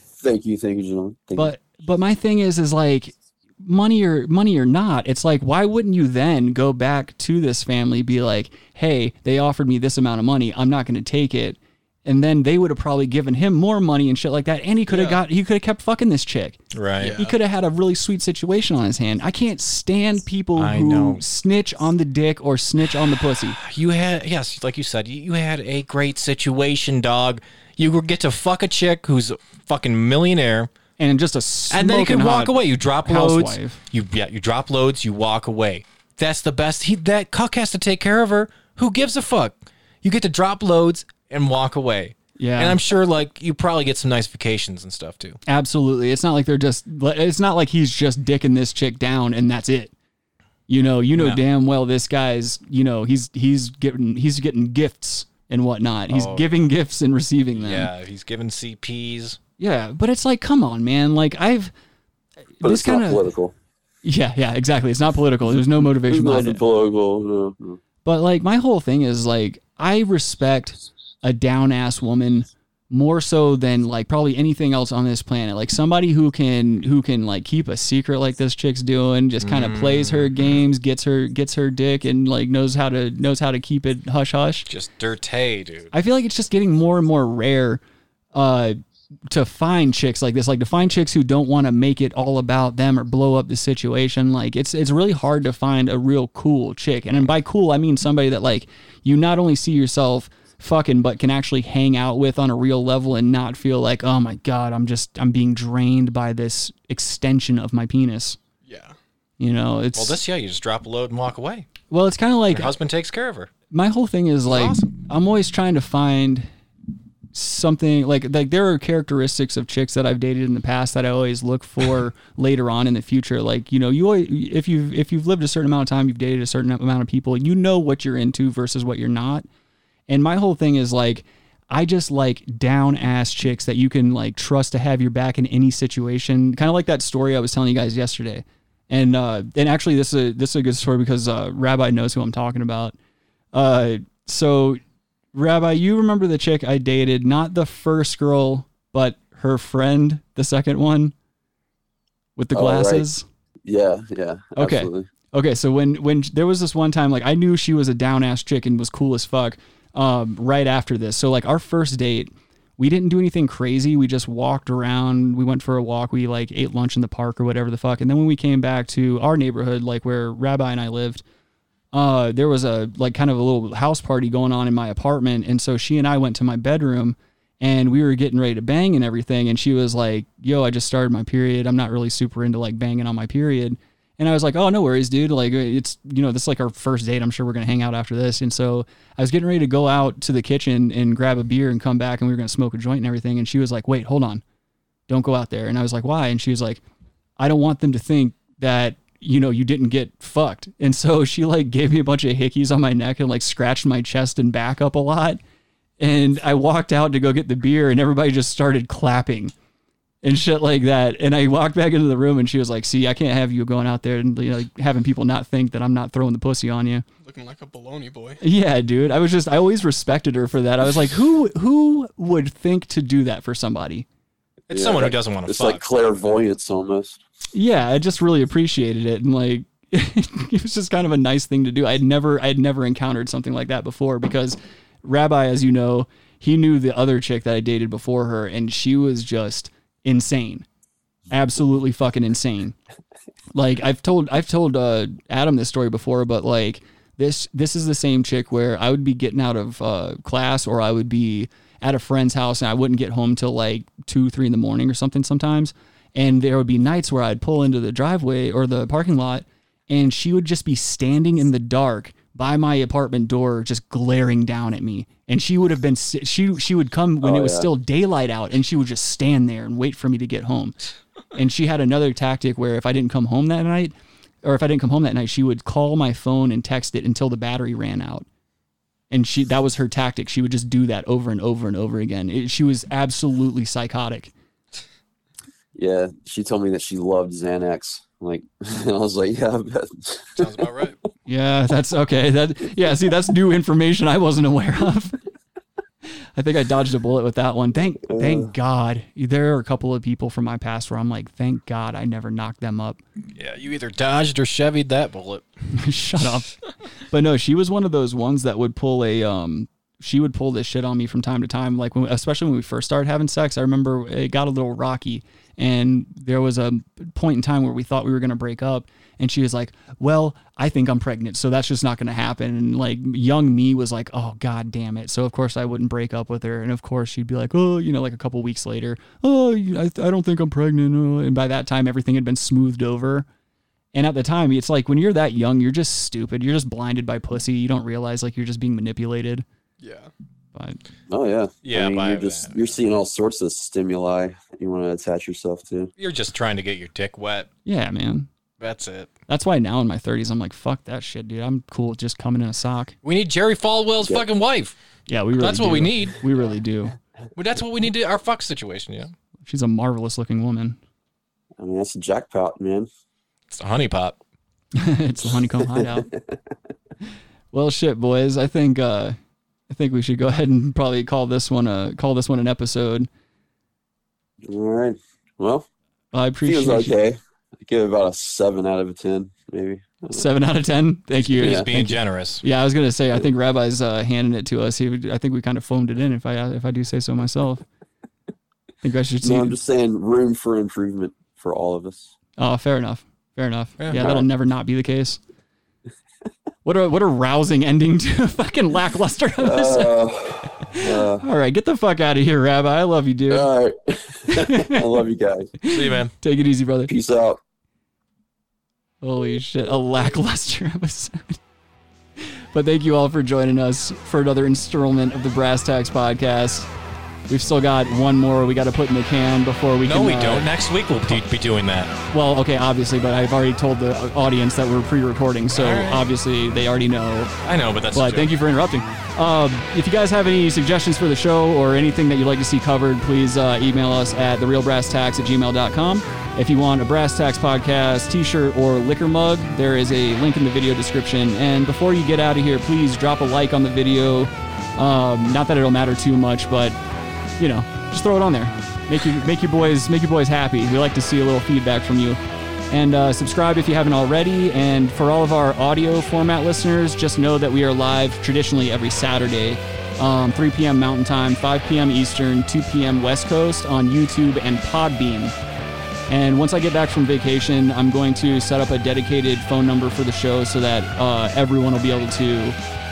Thank you, thank you, gentlemen. Thank but but my thing is is like money or money or not, it's like why wouldn't you then go back to this family be like, "Hey, they offered me this amount of money. I'm not going to take it." And then they would have probably given him more money and shit like that, and he could have Yeah. got he could have kept fucking this chick. Right. He could have had a really sweet situation on his hand. I can't stand people who snitch on the dick or snitch on the pussy. You had yes, like you said, you, you had a great situation, dog. You would get to fuck a chick who's a fucking millionaire and just a and then you smoking can walk hot away. You drop loads. housewife. You yeah, you drop loads. You walk away. That's the best. He that cuck has to take care of her. Who gives a fuck? You get to drop loads and walk away. Yeah. and I'm sure like you probably get some nice vacations and stuff too. Absolutely. It's not like they're just it's not like he's just dicking this chick down and that's it. You know, you know No. damn well this guy's, you know, he's he's getting he's getting gifts and whatnot. He's Oh. giving gifts and receiving them. Yeah, he's giving CPs. Yeah, but it's like come on, man. Like I've But this it's not kind of political. Yeah, yeah, exactly. It's not political. There's no It's motivation not behind it. political. Oh, No, no. But like my whole thing is like I respect a down ass woman more so than like probably anything else on this planet. Like somebody who can who can like keep a secret like this chick's doing, just kind of plays her games, gets her gets her dick and like knows how to knows how to keep it hush hush. Just dirty, dude. I feel like it's just getting more and more rare uh, to find chicks like this, like to find chicks who don't want to make it all about them or blow up the situation. Like it's it's really hard to find a real cool chick, and, and by cool I mean somebody that like you not only see yourself fucking but can actually hang out with on a real level and not feel like oh my god I'm just I'm being drained by this extension of my penis. Yeah. You know it's well, this yeah, you just drop a load and walk away. well it's kind of like Your husband takes care of her. my whole thing is like I'm always trying to find something like like there are characteristics of chicks that I've dated in the past that I always look for later on in the future. Like you know, you always, if you've if you've lived a certain amount of time, you've dated a certain amount of people, you know what you're into versus what you're not. And my whole thing is like I just like down ass chicks that you can like trust to have your back in any situation. Kind of like that story I was telling you guys yesterday. And uh and actually this is a this is a good story because uh Rabbi knows who I'm talking about. Uh so Rabbi, you remember the chick I dated, not the first girl, but her friend, the second one with the Oh, right. glasses. Yeah, yeah. Okay. Absolutely. Okay. So when when there was this one time, like I knew she was a down ass chick and was cool as fuck. Um, right after this, so like our first date, we didn't do anything crazy. We just walked around. We went for a walk. We like ate lunch in the park or whatever the fuck. And then when we came back to our neighborhood, like where Rabbi and I lived, uh, there was a like kind of a little house party going on in my apartment, and so she and I went to my bedroom, and we were getting ready to bang and everything, and she was like, "Yo, I just started my period. I'm not really super into like banging on my period," and I was like, "Oh, no worries, dude. Like it's you know this is like our first date. I'm sure we're gonna hang out after this." And so I was getting ready to go out to the kitchen and grab a beer and come back, and we were gonna smoke a joint and everything, and she was like, "Wait, hold on, don't go out there," and I was like, "Why?" And she was like. I don't want them to think that you know you didn't get fucked. And so she like gave me a bunch of hickeys on my neck and like scratched my chest and back up a lot. And I walked out to go get the beer and everybody just started clapping and shit like that. And I walked back into the room and she was like, "See, I can't have you going out there and you know having people not think that I'm not throwing the pussy on you." Looking like a baloney boy. Yeah, dude. I was just I always respected her for that. I was like, "Who who would think to do that for somebody?" It's Yeah, someone who that- doesn't want to It's fuck. like clairvoyance almost. yeah, I just really appreciated it and like it was just kind of a nice thing to do. I'd never I'd never encountered something like that before because Rabbi, as you know, he knew the other chick that I dated before her and she was just insane. Absolutely fucking insane. Like I've told I've told uh Adam this story before, but like this this is the same chick where I would be getting out of uh class or I would be at a friend's house and I wouldn't get home till like two, three in the morning or something sometimes. And there would be nights where I'd pull into the driveway or the parking lot and she would just be standing in the dark by my apartment door just glaring down at me and she would have been si- she she would come when Oh, it was yeah. still daylight out and she would just stand there and wait for me to get home and she had another tactic where if i didn't come home that night or if i didn't come home that night she would call my phone and text it until the battery ran out and she that was her tactic she would just do that over and over and over again It- she was absolutely psychotic Yeah, she told me that she loved Xanax. Like, and I was like, yeah, I bet. sounds about right. Yeah, that's okay. That yeah, see, that's new information I wasn't aware of. I think I dodged a bullet with that one. Thank thank God. There are a couple of people from my past where I'm like, thank God I never knocked them up. Yeah, you either dodged or chevied that bullet. Shut up. but no, she was one of those ones that would pull a um she would pull this shit on me from time to time like when especially when we first started having sex. I remember it got a little rocky and there was a point in time where we thought we were going to break up and she was like, "Well, I think I'm pregnant, so that's just not going to happen." And like young me was like, "Oh god damn it." So of course I wouldn't break up with her and of course she'd be like, "Oh, you know, like a couple weeks later, oh, you- I, I don't think I'm pregnant." oh," And by that time everything had been smoothed over. And at the time, it's like when you're that young, you're just stupid. You're just blinded by pussy. You don't realize like you're just being manipulated. Yeah. But Oh yeah, Yeah, I mean, by you're just you're seeing all sorts of stimuli you want to attach yourself to. You're just trying to get your dick wet. yeah, man. That's it. That's why now in my 30s, I'm like, fuck that shit, dude. I'm cool with just coming in a sock. We need Jerry Falwell's fucking wife. Yeah, we really That's what we do. need. We really do. Well, that's what we need to our fuck situation. Yeah, She's a marvelous looking woman. I mean, that's a jackpot, man. it's a honey pot. it's the honeycomb hideout. well, shit, boys. I think uh, I think we should go ahead and probably call this one a call this one an episode. All right. Well, I appreciate Feels you. okay. I give it about a seven out of a ten, maybe. Seven out of ten. Thank you. He's Thank being you. generous. Yeah, I was gonna say. I think Rabbi's uh, handing it to us. He, would- I think we kind of phoned it in. If I if I do say so myself, I think I should see. No, I'm just saying, room for improvement for all of us. Oh, fair enough. Fair enough. Yeah. Yeah, that'll never not be the case. What a what a rousing ending to a fucking lackluster Uh, episode. All right, get the fuck out of here, Rabbi. I love you, dude. All right. I love you guys. See you, man. Take it easy, brother. Peace out. Holy shit, a lackluster episode. But thank you all for joining us for another installment of the Brass Tax Podcast. We've still got one more we got to put in the can before we no, can. we uh, don't. Next week we'll be- be doing that. Well, okay, obviously, but I've already told the audience that we're pre-recording, so All right. obviously they already know. I know, but that's. a But joke. thank you for interrupting. Um, if you guys have any suggestions for the show or anything that you'd like to see covered, please uh, email us at therealbrasstax at gmail.com. If you want a Brass Tax podcast t shirt or liquor mug, there is a link in the video description. And before you get out of here, please drop a like on the video. Um, not that it'll matter too much, but you know, just throw it on there. Make you make your boys make your boys happy. We like to see a little feedback from you. And uh, subscribe if you haven't already. And for all of our audio format listeners, just know that we are live traditionally every Saturday, um, 3 p.m. Mountain Time, 5 p.m. Eastern, 2 p.m. West Coast on YouTube and Podbeam. And once I get back from vacation, I'm going to set up a dedicated phone number for the show so that uh, everyone will be able to